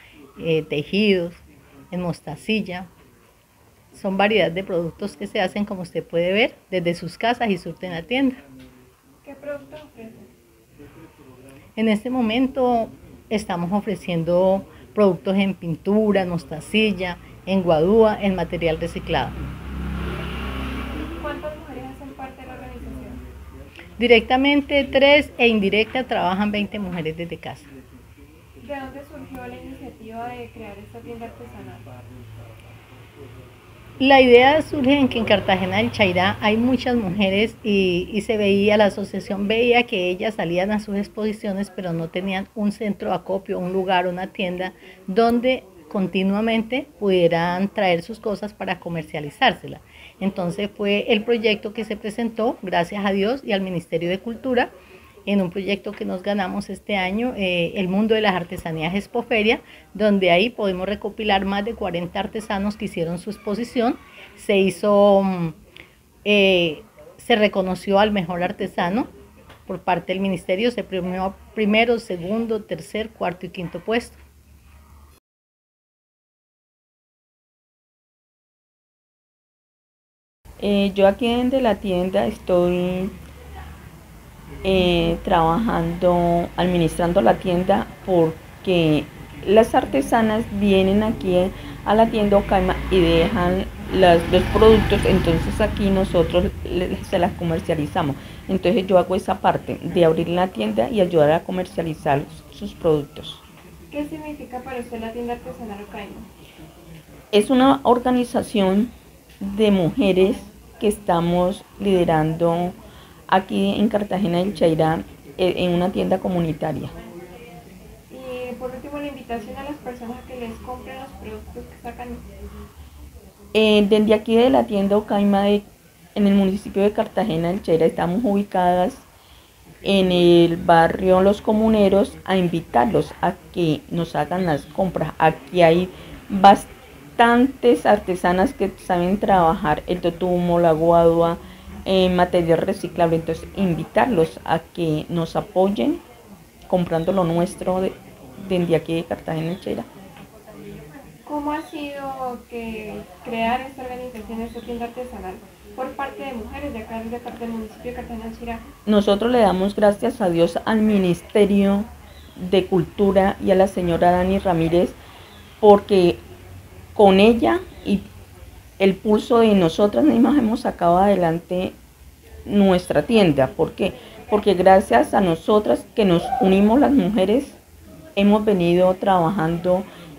eh, tejidos, en mostacilla. Son variedad de productos que se hacen, como usted puede ver, desde sus casas y surten la tienda. ¿Qué productos ofrecen? En este momento estamos ofreciendo productos en pintura, en mostacilla, en guadúa, en material reciclado. ¿Cuántas mujeres hacen parte de la organización? Directamente tres e indirecta trabajan 20 mujeres desde casa. ¿De dónde surgió la iniciativa de crear esta tienda artesanal? La idea surge en que en Cartagena del Chairá hay muchas mujeres y, y, se veía, la asociación veía que ellas salían a sus exposiciones pero no tenían un centro de acopio, un lugar, una tienda donde continuamente pudieran traer sus cosas para comercializárselas. Entonces fue el proyecto que se presentó, gracias a Dios y al Ministerio de Cultura, en un proyecto que nos ganamos este año, eh, el mundo de las artesanías Expoferia, donde ahí podemos recopilar más de 40 artesanos que hicieron su exposición. Se hizo, mm, eh, se reconoció al mejor artesano por parte del ministerio, se premió primero, segundo, tercer, cuarto y quinto puesto. Eh, yo aquí en de la tienda estoy eh, trabajando, administrando la tienda porque las artesanas vienen aquí a la tienda Ocaima y dejan las, los productos, entonces aquí nosotros se las comercializamos. Entonces yo hago esa parte de abrir la tienda y ayudar a comercializar sus productos. ¿Qué significa para usted la tienda artesanal Ocaima? Es una organización de mujeres que estamos liderando aquí en Cartagena del Chairá eh, en una tienda comunitaria. Y por último, la invitación a las personas que les compren los productos que sacan. Eh, desde aquí de la tienda Ocaima de, en el municipio de Cartagena del Chairá estamos ubicadas en el barrio Los Comuneros a invitarlos a que nos hagan las compras. Aquí hay bastante bastantes artesanas que saben trabajar el totumo, la guadua, en material reciclable. Entonces, invitarlos a que nos apoyen comprando lo nuestro de, de aquí de Cartagena Chera. ¿Cómo ha sido que crear esta organización, esta tienda artesanal? por parte de mujeres de acá de parte del municipio de Cartagena Chira. Nosotros le damos gracias a Dios al Ministerio de Cultura y a la señora Dani Ramírez porque con ella y el pulso de nosotras mismas hemos sacado adelante nuestra tienda. ¿Por qué? Porque gracias a nosotras que nos unimos las mujeres, hemos venido trabajando